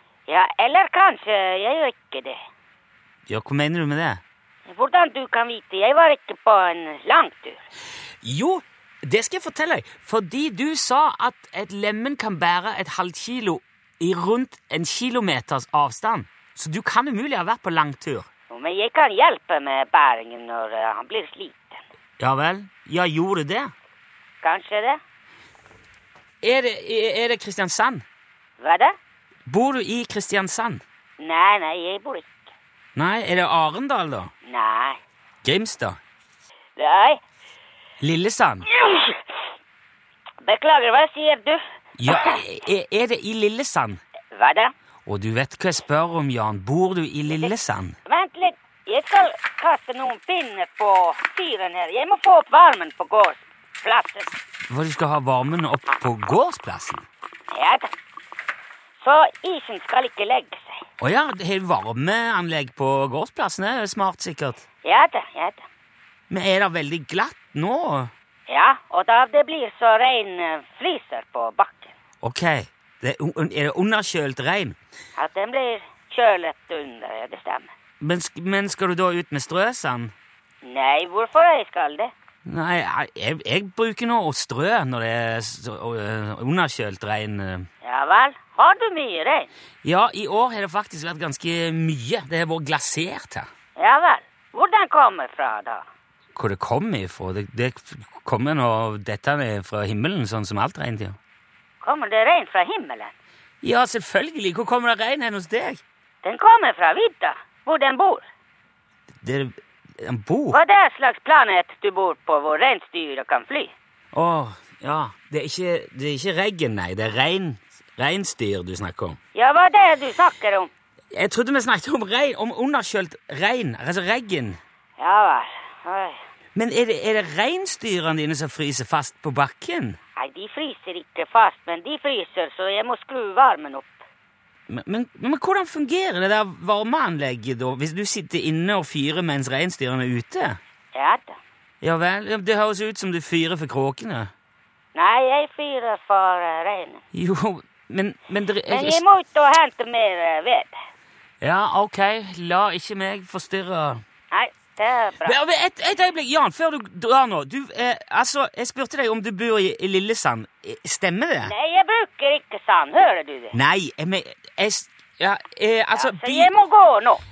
Ja, eller kanskje jeg gjør ikke det. Ja, hva mener du med det? Hvordan du kan vite? Jeg var ikke på en langtur. Jo, det skal jeg fortelle deg. Fordi du sa at et lemen kan bære et halvt kilo i rundt en kilometers avstand. Så du kan umulig ha vært på langtur. Men jeg kan hjelpe med bæringen når eh, han blir sliten. Ja vel? Ja, gjorde du det? Kanskje det? Er det, er det Kristiansand? Hva da? Bor du i Kristiansand? Nei, nei, jeg bor ikke. Nei, er det Arendal, da? Nei. Grimstad? Nei. Lillesand? Beklager, hva sier du? Ja, er, er det i Lillesand? Hva da? Og du vet hva jeg spør om, Jan. Bor du i Lillesand? Vent litt. Jeg skal kaste noen pinner på fyren her. Jeg må få opp varmen på gårdsplassen. For du skal ha varmen opp på gårdsplassen? Ja da. Så isen skal ikke legge seg. Å ja, det er varmeanlegg på gårdsplassen. Det er smart, sikkert. Ja da, ja da. Men er det veldig glatt nå? Ja, og da det blir så rein eh, fryser på bakken. Ok, det er, un- er det underkjølt regn? At den blir kjølet under, ja, det stemmer. Men, sk- men skal du da ut med strøsand? Nei, hvorfor jeg skal det? Nei, jeg, jeg bruker nå å strø når det er s- og, øh, underkjølt regn. øh. Ja vel, har du mye rein? Ja, i år har det faktisk vært ganske mye. Det har vært glasert her. Ja vel. Hvordan kommer fra da? Hvor det kommer ifra? Det, det kommer nå dette er fra himmelen, sånn som alt regn gjør. Kommer det rein fra himmelen? Ja, selvfølgelig. Hvor kommer det regn hen hos deg? Den kommer fra vidda, hvor den bor. Det er en bok. Hva det er slags planet du bor på hvor reinsdyra kan fly? Å, ja. Det er ikke, det er ikke regn, nei. Det er rein, reinsdyr du snakker om. Ja, hva det er du snakker om? Jeg trodde vi snakket om regn, om underkjølt regn, altså regn. Ja vel. Oi. Men er det, er det reinsdyrene dine som fryser fast på bakken? Nei, de fryser ikke fast, men de fryser, så jeg må skru varmen opp. Men, men, men hvordan fungerer det der varmeanlegget, da, hvis du sitter inne og fyrer mens reinsdyrene er ute? Ja da. Ja vel, ja, det høres ut som du fyrer for kråkene. Nei, jeg fyrer for eh, reinen. Jo, men, men det er Men jeg må ut og hente mer eh, ved. Ja, ok, la ikke meg forstyrre Nei, Det er bra. Ja, men Et, et øyeblikk, Jan, før du drar nå. Du, eh, altså, jeg spurte deg om du bor i, i Lillesand. Eh, Stemmer det? Nei, jeg bruker ikke sand, hører du det? Nei, jeg, men jeg s- ja, eh, Ja, altså, så by- jeg må gå nå.